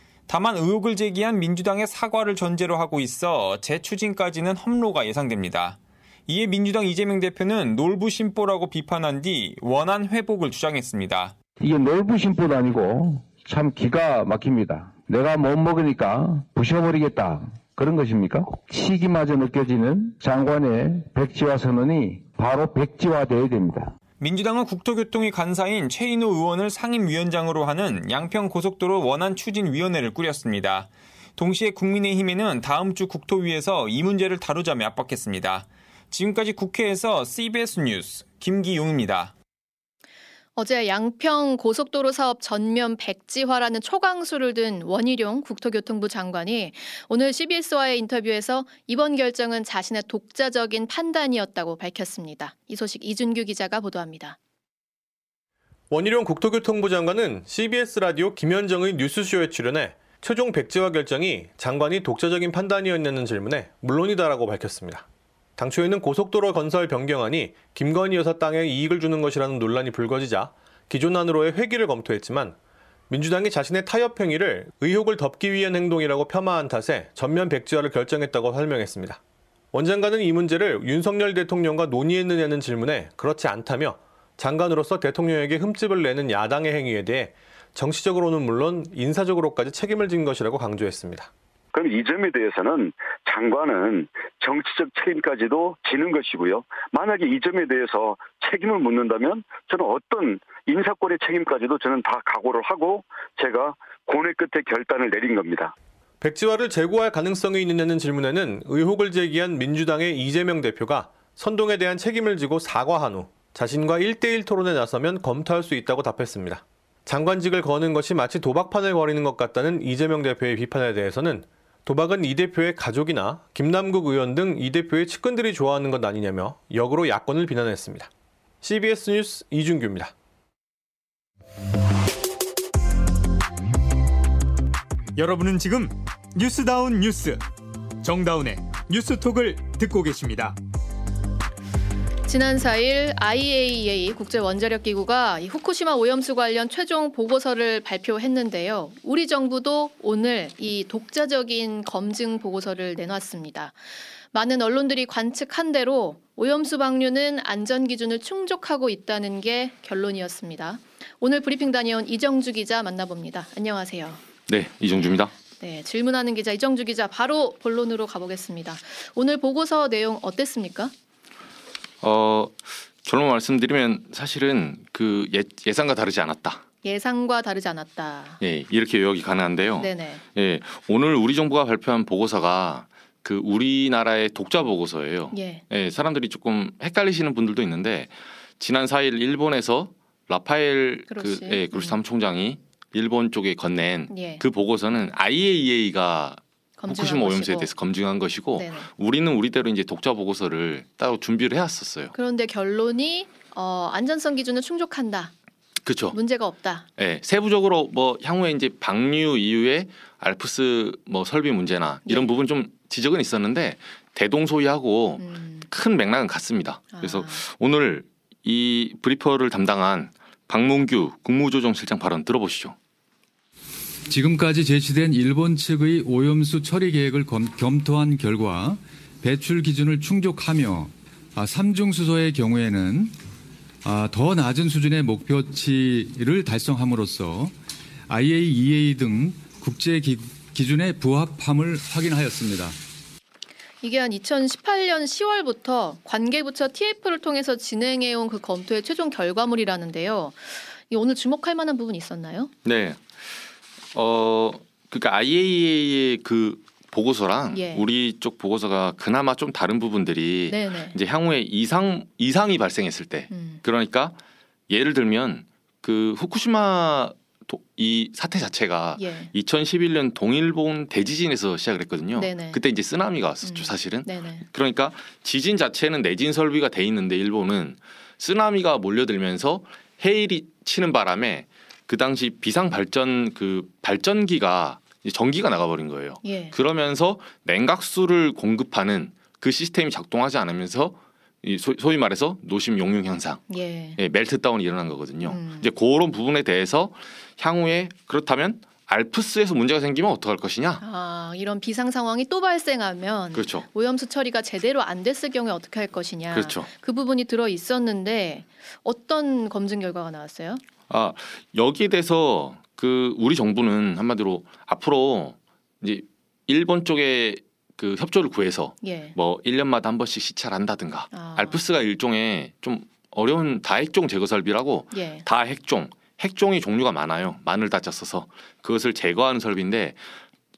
다만 의혹을 제기한 민주당의 사과를 전제로 하고 있어 재추진까지는 험로가 예상됩니다. 이에 민주당 이재명 대표는 놀부 심보라고 비판한 뒤 원안 회복을 주장했습니다. 이게 놀부 심보도 아니고 참 기가 막힙니다. 내가 못 먹으니까 부셔버리겠다. 그런 것입니까? 시기마저 느껴지는 장관의 백지화 선언이 바로 백지화돼야 됩니다. 민주당은 국토교통위 간사인 최인호 의원을 상임위원장으로 하는 양평 고속도로 원안 추진위원회를 꾸렸습니다. 동시에 국민의힘에는 다음 주 국토위에서 이 문제를 다루자며 압박했습니다. 지금까지 국회에서 CBS 뉴스 김기용입니다. 어제 양평 고속도로 사업 전면 백지화라는 초강수를 든 원희룡 국토교통부 장관이 오늘 CBS와의 인터뷰에서 이번 결정은 자신의 독자적인 판단이었다고 밝혔습니다. 이 소식 이준규 기자가 보도합니다. 원희룡 국토교통부 장관은 CBS 라디오 김현정의 뉴스쇼에 출연해 최종 백지화 결정이 장관이 독자적인 판단이었냐는 질문에 물론이다라고 밝혔습니다. 당초에는 고속도로 건설 변경안이 김건희 여사 땅에 이익을 주는 것이라는 논란이 불거지자 기존 안으로의 회기를 검토했지만 민주당이 자신의 타협 행위를 의혹을 덮기 위한 행동이라고 폄하한 탓에 전면 백지화를 결정했다고 설명했습니다. 원 장관은 이 문제를 윤석열 대통령과 논의했느냐는 질문에 그렇지 않다며 장관으로서 대통령에게 흠집을 내는 야당의 행위에 대해 정치적으로는 물론 인사적으로까지 책임을 진 것이라고 강조했습니다. 그럼 이 점에 대해서는 장관은 정치적 책임까지도 지는 것이고요. 만약에 이 점에 대해서 책임을 묻는다면 저는 어떤 인사권의 책임까지도 저는 다 각오를 하고 제가 고뇌 끝에 결단을 내린 겁니다. 백지화를 재고할 가능성이 있느냐는 질문에는 의혹을 제기한 민주당의 이재명 대표가 선동에 대한 책임을 지고 사과한 후 자신과 1대1 토론에 나서면 검토할 수 있다고 답했습니다. 장관직을 거는 것이 마치 도박판을 벌이는 것 같다는 이재명 대표의 비판에 대해서는 도박은 이 대표의 가족이나 김남국 의원 등 이 대표의 측근들이 좋아하는 것 아니냐며 역으로 야권을 비난했습니다. CBS 뉴스 이준규입니다. 여러분은 지금 뉴스다운 뉴스 정다운의 뉴스톡을 듣고 계십니다. 지난 4일 IAEA 국제 원자력 기구가 후쿠시마 오염수 관련 최종 보고서를 발표했는데요. 우리 정부도 오늘 이 독자적인 검증 보고서를 내놨습니다. 많은 언론들이 관측한 대로 오염수 방류는 안전 기준을 충족하고 있다는 게 결론이었습니다. 오늘 브리핑 다녀온 이정주 기자 만나봅니다. 안녕하세요. 네, 이정주입니다. 네, 질문하는 기자 이정주 기자 바로 본론으로 가보겠습니다. 오늘 보고서 내용 어땠습니까? 어, 결론 말씀드리면 사실은 그 예, 예상과 다르지 않았다. 예상과 다르지 않았다. 예, 이렇게 요약이 가능한데요. 네네. 예, 오늘 우리 정부가 발표한 보고서가 그 우리나라의 독자 보고서예요. 예. 예, 사람들이 조금 헷갈리시는 분들도 있는데 지난 4일 일본에서 라파엘 그로시. 그 예, 그로시 사무총장이 일본 쪽에 건넨 예. 그 보고서는 IAEA가 후쿠시마 오염수에. 대해서 검증한 것이고 네네. 우리는 우리대로 이제 독자 보고서를 따로 준비를 해왔었어요. 그런데 결론이 어, 안전성 기준을 충족한다. 그렇죠. 문제가 없다. 예, 세부적으로 뭐 향후에 이제 방류 이후에 알프스 뭐 설비 문제나 이런 부분 좀 지적은 있었는데 대동소이하고 큰 맥락은 같습니다. 그래서 오늘 이 브리퍼를 담당한 박문규 국무조정실장 발언 들어보시죠. 지금까지 제시된 일본 측의 오염수 처리 계획을 검, 검토한 결과 배출 기준을 충족하며 아, 삼중 수소의 경우에는 아, 더 낮은 수준의 목표치를 달성함으로써 IAEA 등 국제 기, 기준에 부합함을 확인하였습니다. 이게 한 2018년 10월부터 관계부처 TF를 통해서 진행해온 그 검토의 최종 결과물이라는데요. 이 오늘 주목할 만한 부분이 있었나요? 네. 어 그러니까 IAEA의 그 보고서랑 예. 우리 쪽 보고서가 그나마 좀 다른 부분들이 네네. 이제 향후에 이상 이상이 발생했을 때 음. 그러니까 예를 들면 그 후쿠시마 도, 이 사태 자체가 예. 2011년 동일본 대지진에서 시작을 했거든요. 네네. 그때 이제 쓰나미가 왔었죠, 사실은. 네네. 그러니까 지진 자체는 내진 설비가 돼 있는데 일본은 쓰나미가 몰려들면서 해일이 치는 바람에 그 당시 비상 발전 그 발전기가 전기가 나가버린 거예요. 예. 그러면서 냉각수를 공급하는 그 시스템이 작동하지 않으면서 이 소, 소위 말해서 노심 용융 현상, 예. 예, 멜트 다운이 일어난 거거든요. 음. 이제 그런 부분에 대해서 향후에 그렇다면 알프스에서 문제가 생기면 어떡할 것이냐? 아, 이런 비상 상황이 또 발생하면 그렇죠. 오염수 처리가 제대로 안 됐을 경우에 어떻게 할 것이냐. 그렇죠. 그 부분이 들어 있었는데 어떤 검증 결과가 나왔어요? 아 여기에 대해서 그 우리 정부는 한마디로 앞으로 이제 일본 쪽에 그 협조를 구해서 예. 뭐 1년마다 한 번씩 시찰 한다든가 아. 알프스가 일종의 좀 어려운 다핵종 제거 설비라고 예. 다핵종 핵종이 종류가 많아요 마늘 다져 써서 그것을 제거하는 설비인데